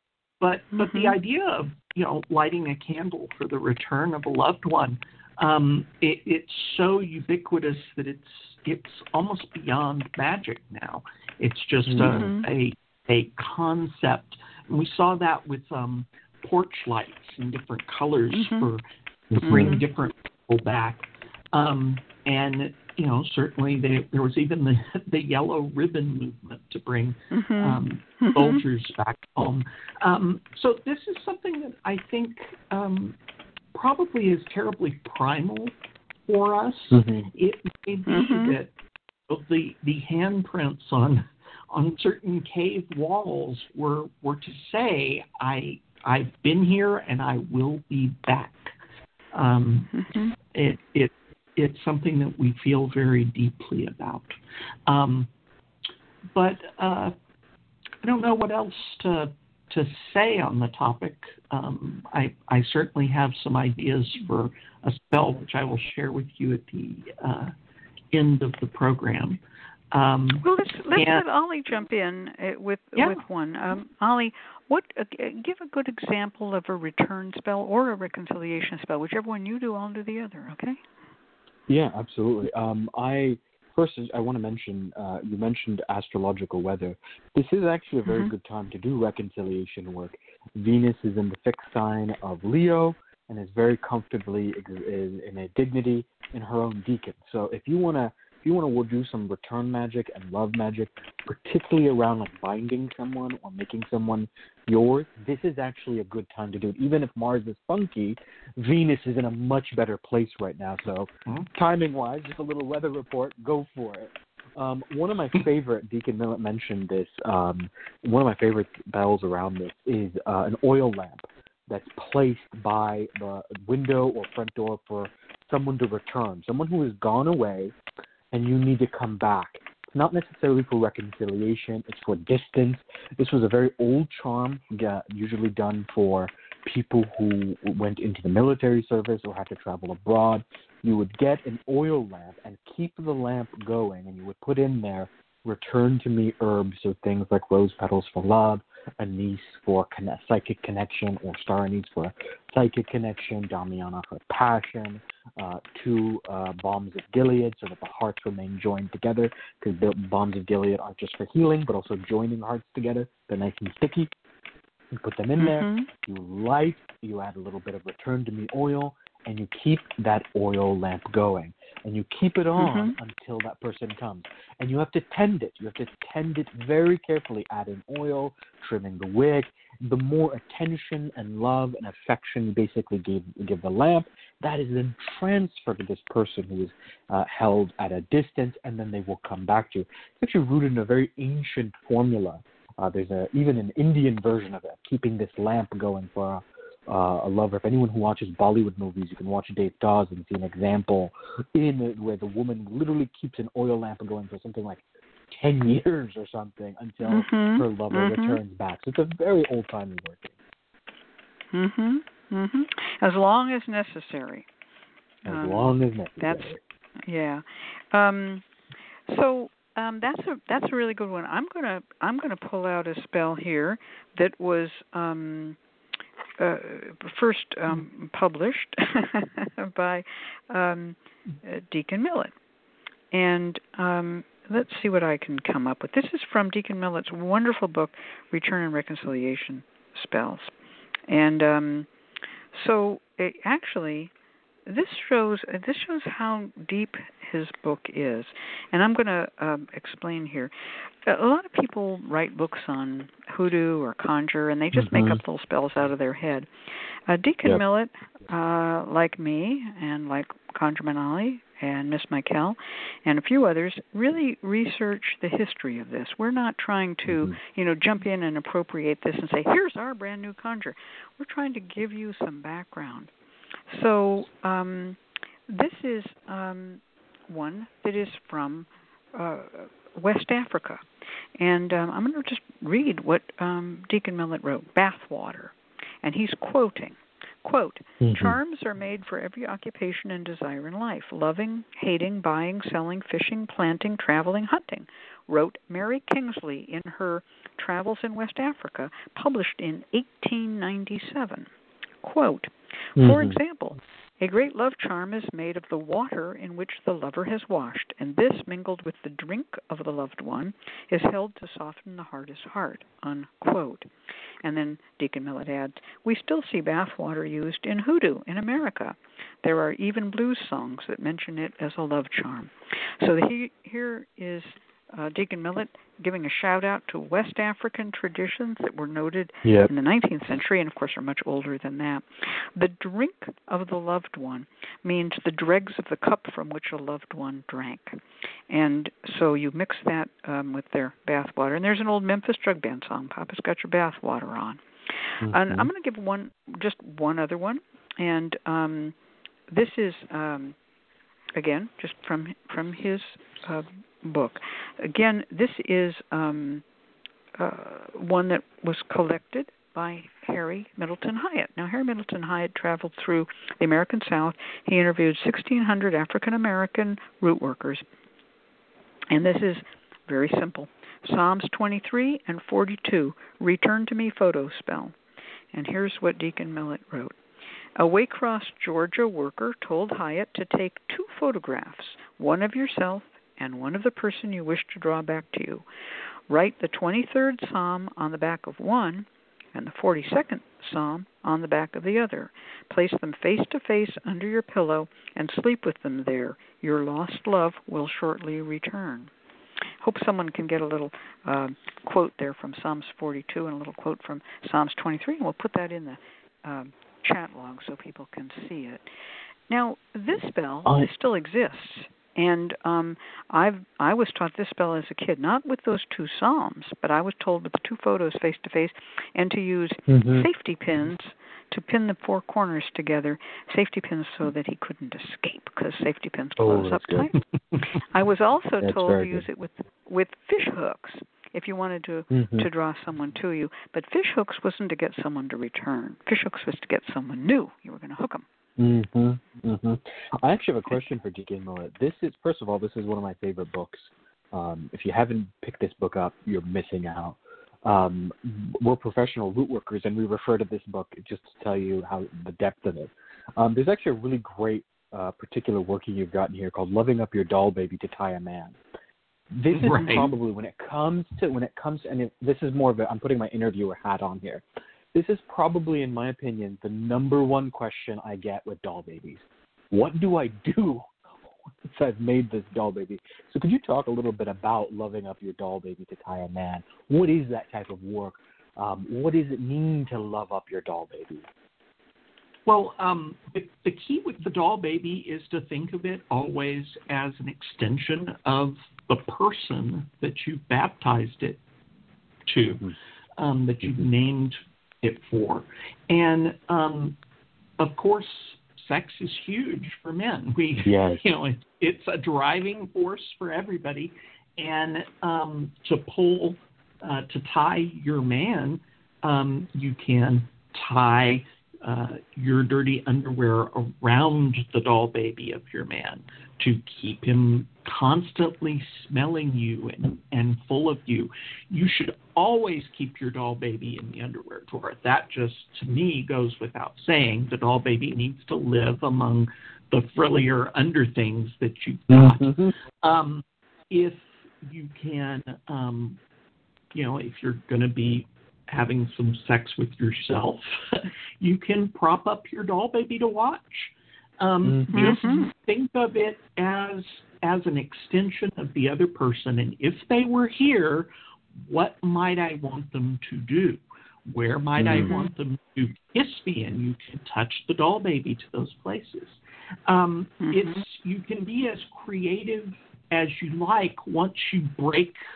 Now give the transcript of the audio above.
But but the Mhm. idea of you know lighting a candle for the return of a loved one, um, it, it's so ubiquitous that it's it's almost beyond magic now. It's just Mhm. a, a a concept. And we saw that with um, porch lights in different colors Mhm. for to bring Mhm. different people back. Um, and you know, certainly they, there was even the the yellow ribbon movement to bring Mhm. um, Mhm. soldiers back home. Um, so this is something that I think um, probably is terribly primal for us. Mhm. It may be Mhm. that the the handprints on on certain cave walls were were to say I I've been here and I will be back. Um, Mhm. it it it's something that we feel very deeply about. Um, but uh, I don't know what else to to say on the topic. Um, I I certainly have some ideas for a spell which I will share with you at the uh, end of the program. Um, Well, let's let's Yeah. let Ali jump in uh, with Yeah. with one. Um, Ali, what uh, give a good example of a return spell or a reconciliation spell, whichever one you do, I'll do the other. Okay. Yeah, absolutely. Um, I first I want to mention uh, you mentioned astrological weather. This is actually a very Mhm. good time to do reconciliation work. Venus is in the fixed sign of Leo and is very comfortably ex- in in a dignity in her own decan. So if you want to you want to do some return magic and love magic, particularly around like binding someone or making someone yours, this is actually a good time to do it. Even if Mars is funky, Venus is in a much better place right now. So, mm-hmm. timing wise, just a little weather report, go for it. Um, one of my favorite, Deacon Millett mentioned this, um, one of my favorite bells around this is uh, an oil lamp that's placed by the window or front door for someone to return, someone who has gone away and you need to come back. It's not necessarily for reconciliation, it's for distance. This was a very old charm, usually done for people who went into the military service or had to travel abroad. You would get an oil lamp and keep the lamp going, and you would put in there return to me herbs, so things like rose petals for love, anise for con- psychic connection, or star anise for psychic connection, Damiana for passion, uh, two uh, balms of Gilead so that the hearts remain joined together, because the balms of Gilead aren't just for healing, but also joining hearts together. They're nice and sticky. You put them in mm-hmm. there, you light, you add a little bit of return to me oil, and you keep that oil lamp going and you keep it on mm-hmm. until that person comes. And you have to tend it. You have to tend it very carefully, adding oil, trimming the wick. The more attention and love and affection you basically give give the lamp, that is then transferred to this person who is uh, held at a distance, and then they will come back to you. It's actually rooted in a very ancient formula. Uh, there's a even an Indian version of it, keeping this lamp going for uh, a lover. If anyone who watches Bollywood movies, you can watch Devdas and see an example in it where the woman literally keeps an oil lamp going for something like ten years or something until mm-hmm. her lover mm-hmm. returns back. So it's a very old timey working. Mhm. Mhm. As long as necessary. As um, long as necessary. That's yeah. Um, so um, that's a that's a really good one. I'm gonna I'm gonna pull out a spell here that was um, uh, first um, published by um, uh, Deacon Millett. And um, let's see what I can come up with. This is from Deacon Millett's wonderful book, Return and Reconciliation Spells. And um, so it actually, this shows this shows how deep his book is, and I'm going to um, explain here. A lot of people write books on hoodoo or conjure, and they just mm-hmm. make up little spells out of their head. Uh, Deacon yep. Millett, uh, like me, and like ConjureMan Manali, and Miss Michæle, and a few others, really research the history of this. We're not trying to, mm-hmm. you know, jump in and appropriate this and say, "Here's our brand new conjure." We're trying to give you some background. So um, this is um, one that is from uh, West Africa. And um, I'm going to just read what um, Deacon Millett wrote Bathwater. And he's quoting. Quote, mm-hmm. charms are made for every occupation and desire in life loving, hating, buying, selling, fishing, planting, traveling, hunting, wrote Mary Kingsley in her Travels in West Africa, published in 1897. Quote, mm-hmm. for example, a great love charm is made of the water in which the lover has washed, and this, mingled with the drink of the loved one, is held to soften the hardest heart. Unquote. And then Deacon Millett adds, We still see bathwater used in hoodoo in America. There are even blues songs that mention it as a love charm. So he, here is uh, Deacon Millett giving a shout out to West African traditions that were noted yep. in the 19th century and, of course, are much older than that. The drink of the loved one means the dregs of the cup from which a loved one drank. And so you mix that um, with their bath water. And there's an old Memphis Jug Band song, Papa's Got Your Bath Water On. Mm-hmm. And I'm going to give one, just one other one. And um, this is, um, again, just from from his uh, book. Again, this is um, uh, one that was collected by Harry Middleton Hyatt. Now, Harry Middleton Hyatt traveled through the American South. He interviewed 1,600 African American root workers. And this is very simple Psalms 23 and 42, Return to Me photo spell. And here's what Deacon Millett wrote. A Waycross, Georgia worker told Hyatt to take two photographs, one of yourself and one of the person you wish to draw back to you. Write the 23rd Psalm on the back of one and the 42nd psalm on the back of the other. Place them face to face under your pillow and sleep with them there. Your lost love will shortly return. Hope someone can get a little uh, quote there from Psalms 42 and a little quote from Psalms 23, and we'll put that in the um, chat log so people can see it. Now, this spell I- still exists, and um, I've I was taught this spell as a kid, not with those two psalms, but I was told with the two photos face to face, and to use Mhm. safety pins to pin the four corners together, safety pins so that he couldn't escape because safety pins Oh, close that's up tight. I was also told to use good. it with with fish hooks if you wanted to Mhm. to draw someone to you. But fish hooks wasn't to get someone to return. Fish hooks was to get someone new. You were going to hook them. Mhm. Mhm. I actually have a question for Deacon Millett. This is first of all, this is one of my favorite books. Um, if you haven't picked this book up, you're missing out. Um, we're professional root workers, and we refer to this book just to tell you how the depth of it. Um, there's actually a really great uh, particular working you've gotten here called "Loving Up Your Doll Baby to Tie a Man." This is Right. probably when it comes to when it comes and it, this is more of a I'm putting my interviewer hat on here. This is probably, in my opinion, the number one question I get with doll babies. What do I do once I've made this doll baby? So could you talk a little bit about loving up your doll baby to tie a man? What is that type of work? Um, what does it mean to love up your doll baby? Well, um, the, the key with the doll baby is to think of it always as an extension of the person that you baptized it to, um, that you named it for. And um, of course, sex is huge for men. We, Yes. you know, it, it's a driving force for everybody. And um, to pull, uh, to tie your man, um, you can tie uh, your dirty underwear around the doll baby of your man to keep him constantly smelling you and, and full of you. You should always keep your doll baby in the underwear drawer. That just, to me, goes without saying. The doll baby needs to live among the frillier under things that you've got. Mhm. Um, if you can, um, you know, if you're going to be having some sex with yourself, you can prop up your doll baby to watch. Um, Mhm. Just think of it as as an extension of the other person, and if they were here, what might I want them to do? Where might Mhm. I want them to kiss me? And you can touch the doll baby to those places. Um, Mhm. It's you can be as creative as you like once you break